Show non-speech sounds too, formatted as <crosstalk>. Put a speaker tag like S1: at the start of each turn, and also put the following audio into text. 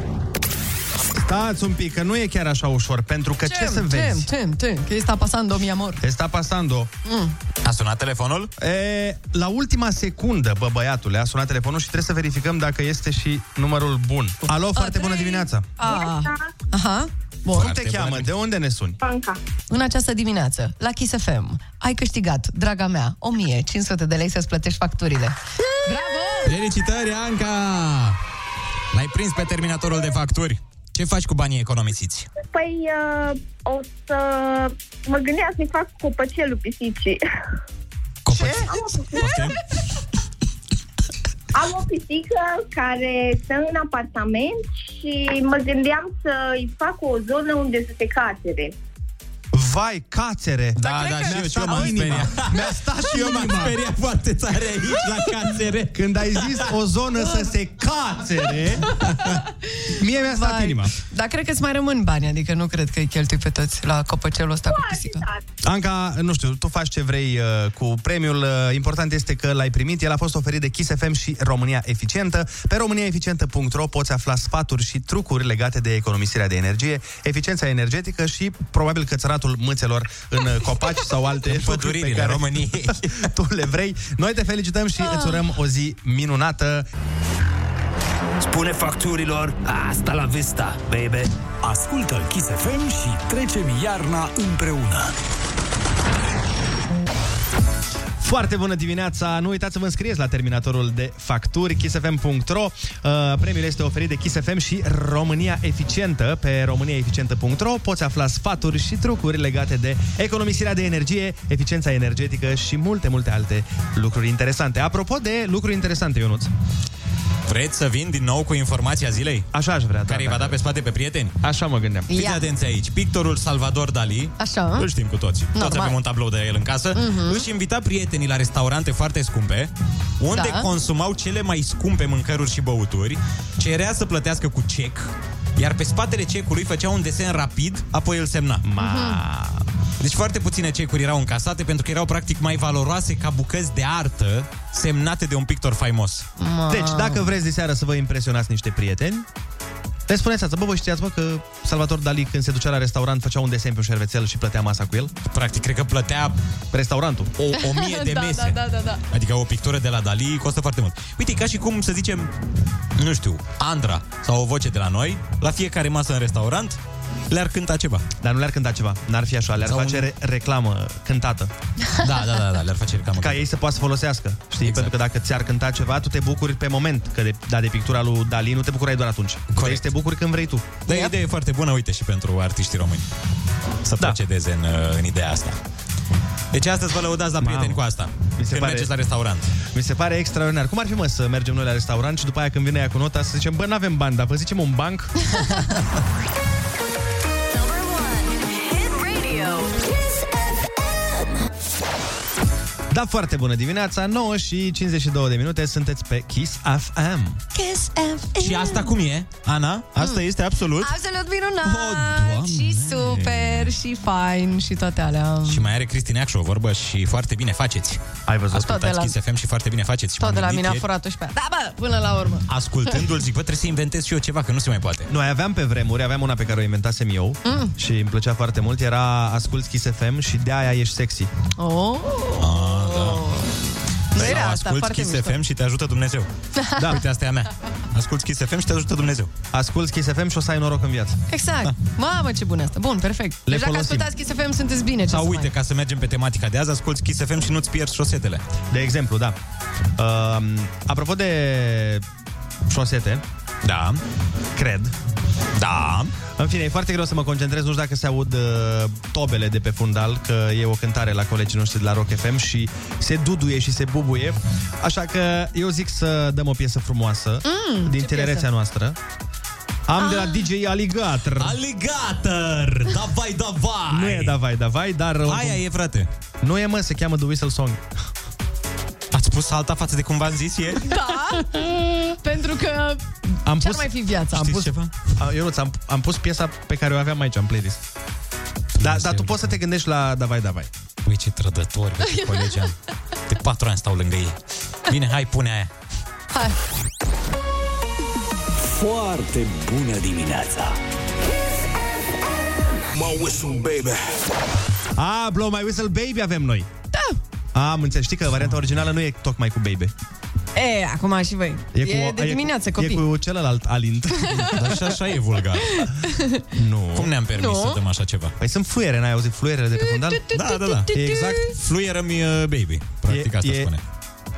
S1: Stați un pic, că nu e chiar așa ușor, pentru că ce, ce să vezi?
S2: Tem, tem, tem, că este pasando, mi amor.
S1: Está pasando.
S2: Mm.
S3: A sunat telefonul?
S1: E, la ultima secundă, bă, băiatule, a sunat telefonul și trebuie să verificăm dacă este și numărul bun. Alo, foarte bună dimineața!
S2: Ah. Aha.
S1: Bun. Cum te cheamă? De unde ne suni?
S2: Banca. În această dimineață, la Kiss FM, ai câștigat, draga mea, 1500 de lei să-ți plătești facturile.
S3: Felicitări, Anca! L-ai prins pe terminatorul de facturi. Ce faci cu banii economisiți?
S4: Păi uh, o să mă gândeam să-i fac copăcelul pisicii.
S3: Copăcel?
S4: Am o pisică care stă în apartament și mă gândeam să-i fac o zonă unde să se catere.
S1: Vai, cațere!
S3: Da, da, și eu, și eu m-am speriat.
S1: <laughs> Mi-a stat și
S3: Și eu m-am
S1: inima.
S3: speriat foarte tare aici, la cațere.
S1: Când ai zis o zonă să se
S3: <laughs>
S1: cațere, mie mi-a stat
S2: Vai.
S1: inima.
S2: Dar cred că îți mai rămân bani, adică nu cred că îi cheltui pe toți la copăcelul ăsta cu
S4: <laughs>
S2: pisica.
S4: Da,
S1: Anca, nu știu, tu faci ce vrei uh, cu premiul. Uh, important este că l-ai primit. El a fost oferit de Kiss FM și România Eficientă. Pe româniaeficientă.ro poți afla sfaturi și trucuri legate de economisirea de energie, eficiența energetică și probabil cățăratul mâțelor în uh, copaci
S3: <laughs>
S1: sau alte lucruri pe
S3: pădurile
S1: care
S3: României.
S1: <laughs> tu le vrei. Noi te felicităm și îți urăm o zi minunată.
S5: Spune facturilor, asta la vista, baby. Ascultă Kiss FM și trecem iarna împreună.
S1: Foarte bună dimineața! Nu uitați să vă înscrieți la terminatorul de facturi kissfm.ro Uh, Premiul este oferit de Kiss FM și România Eficientă. Pe româniaeficientă.ro poți afla sfaturi și trucuri legate de economisirea de energie, eficiența energetică și multe, multe alte lucruri interesante. Apropo de lucruri interesante, Ionuț.
S3: Vreți să vin din nou cu informația zilei?
S1: Așa aș vrea, da.
S3: Care îi va da pe spate pe prieteni?
S1: Așa mă gândeam.
S3: Fiți
S2: Ia.
S3: atenți aici. Pictorul Salvador Dali,
S2: Așa.
S3: îl știm cu toți, toți
S2: Normal.
S3: avem un tablou de el în casă,
S2: Mhm.
S3: își invita prietenii la restaurante foarte scumpe, unde
S2: Da.
S3: consumau cele mai scumpe mâncăruri și băuturi, cerea să plătească cu cec, iar pe spatele cecului făcea un desen rapid, apoi îl semna.
S2: Mhm.
S3: Ma. Deci foarte puține cecuri erau încasate pentru că erau practic mai valoroase ca bucăți de artă semnate de un pictor faimos.
S2: Ma.
S1: Deci, dacă vreți de seară să vă impresionați niște prieteni, le spuneți asta, bă, voi știați, bă, că Salvator Dali, când se ducea la restaurant, făcea un desen pe un șervețel și plătea masa cu el?
S3: Practic, cred că plătea...
S1: Restaurantul.
S3: O, o mie de
S2: <laughs> da,
S3: mese.
S2: Da, da, da, da.
S3: Adică o pictură de la Dali costă foarte mult. Uite, e ca și cum să zicem, nu știu, Andra sau o voce de la noi, la fiecare masă în restaurant, le-ar cânta <laughs> ceva.
S1: Dar nu le-ar cânta ceva, n-ar fi așa, le-ar
S3: Sau
S1: face
S3: un-
S1: re- reclamă cântată.
S3: Da, da, da, da le-ar face reclamă.
S1: Ca ei să poată să folosească, știi? Exact. Pentru că dacă ți-ar cânta ceva, tu te bucuri pe moment, că de, da, de pictura lui Dali nu te bucurai doar atunci. Corect. Te bucuri când vrei tu.
S3: Da, e o idee foarte bună, uite, și pentru artiștii români. Să da. procedeze în, uh, în ideea asta. Deci astăzi vă lăudați la prieteni cu asta. Mi se când
S1: pare-
S3: mergeți la restaurant.
S1: Mi se pare extraordinar. Cum ar fi, mă, să mergem noi la restaurant și după aia când vine ea cu nota să zicem, bă, n-avem bani, dar vă zicem un
S3: <laughs>
S1: banc?
S6: Hit radio. Kiss FM.
S1: da, foarte bună dimineața, 9 și 52 de minute, sunteți pe Kiss FM.
S2: Kiss FM.
S3: Și asta cum e, Ana? Asta este absolut.
S2: Absolut minunat oh, și super și fain și toate alea.
S3: Și mai are Cristina Acșu o vorbă și foarte bine faceți. Ai văzut?
S2: Tot
S3: Ascultați
S2: de la-
S3: Kiss FM și foarte bine faceți. Și
S2: Tot
S3: m-am
S2: de la
S3: gândit
S2: mine a
S3: ieri-
S2: furat-o și pe aia. Da, bă, până la urmă.
S3: Ascultându-l zic, bă, trebuie să inventez și eu ceva, că nu se mai poate.
S1: Noi aveam pe vremuri, aveam una pe care o inventasem eu mm. și îmi plăcea foarte mult, era Ascult Kiss FM și de-aia ești sexy.
S2: Oh.
S3: Ah, da.
S2: Nu
S3: Sau
S2: era asta,
S3: asculti
S2: foarte
S3: Kiss
S2: mișto.
S3: FM și te ajută Dumnezeu.
S2: <laughs>
S1: Da.
S3: Uite, asta e a mea. Asculti Kiss FM și te ajută Dumnezeu.
S1: Ascult Kiss FM și o să ai noroc în viață.
S2: Exact. Da. Mamă, ce bună asta. Bun, perfect.
S3: Le
S2: Deja că
S3: folosim.
S2: ascultați Kiss FM, sunteți bine. Ce
S3: Sau
S2: să
S3: uite,
S2: mai...
S3: ca să mergem pe tematica de azi, asculti Kiss FM și nu-ți pierzi șosetele.
S1: De exemplu, da. Uh, apropo de șosete,
S3: da.
S1: cred Da. În fine, e foarte greu să mă concentrez, nu știu dacă se aud uh, tobele de pe fundal, că e o cântare la colegii noștri de la Rock FM și se duduie și se bubuie. Așa că eu zic să dăm o piesă frumoasă
S2: Mm,
S1: din
S2: ce
S1: tinerețea
S2: piesă? Ah.
S1: noastră. Am de la DJ Alligator.
S3: Alligator! Da, Davai, davai!
S1: Nu e davai, davai, dar...
S3: Aia e, frate.
S1: Nu e, mă, se cheamă The Whistle Song.
S3: Ați pus alta față de cum v-am zis ieri?
S2: Da, pentru că
S1: Am
S2: ce-ar
S1: pus-
S2: mai fi viața?
S1: Am pus, ceva? Eu am, am pus piesa pe care o aveam aici în playlist. Da, dar tu poți să te gândești la Davai Davai.
S3: Păi ce trădători, bă, ce colegi am. De patru ani stau lângă ei. Bine, hai, pune aia.
S2: Hai.
S5: Foarte bună dimineața! My whistle, baby!
S1: A, Blow My Whistle Baby avem noi.
S2: Da.
S1: Am înțeles. Știi că varianta originală nu e tocmai cu baby.
S2: E, acum și voi. E, e de dimineață,
S1: e cu,
S2: copii.
S1: E cu celălalt <laughs> alint.
S3: Dar și așa e vulgar.
S1: Nu.
S3: Cum ne-am permis
S2: Nu.
S3: să dăm așa ceva?
S1: Păi sunt fluiere, n-ai auzit fluierele de pe fundal?
S3: Da, da, da.
S1: E exact.
S3: Fluierăm e, baby. Practic
S1: E-
S3: asta
S1: e-
S3: spune.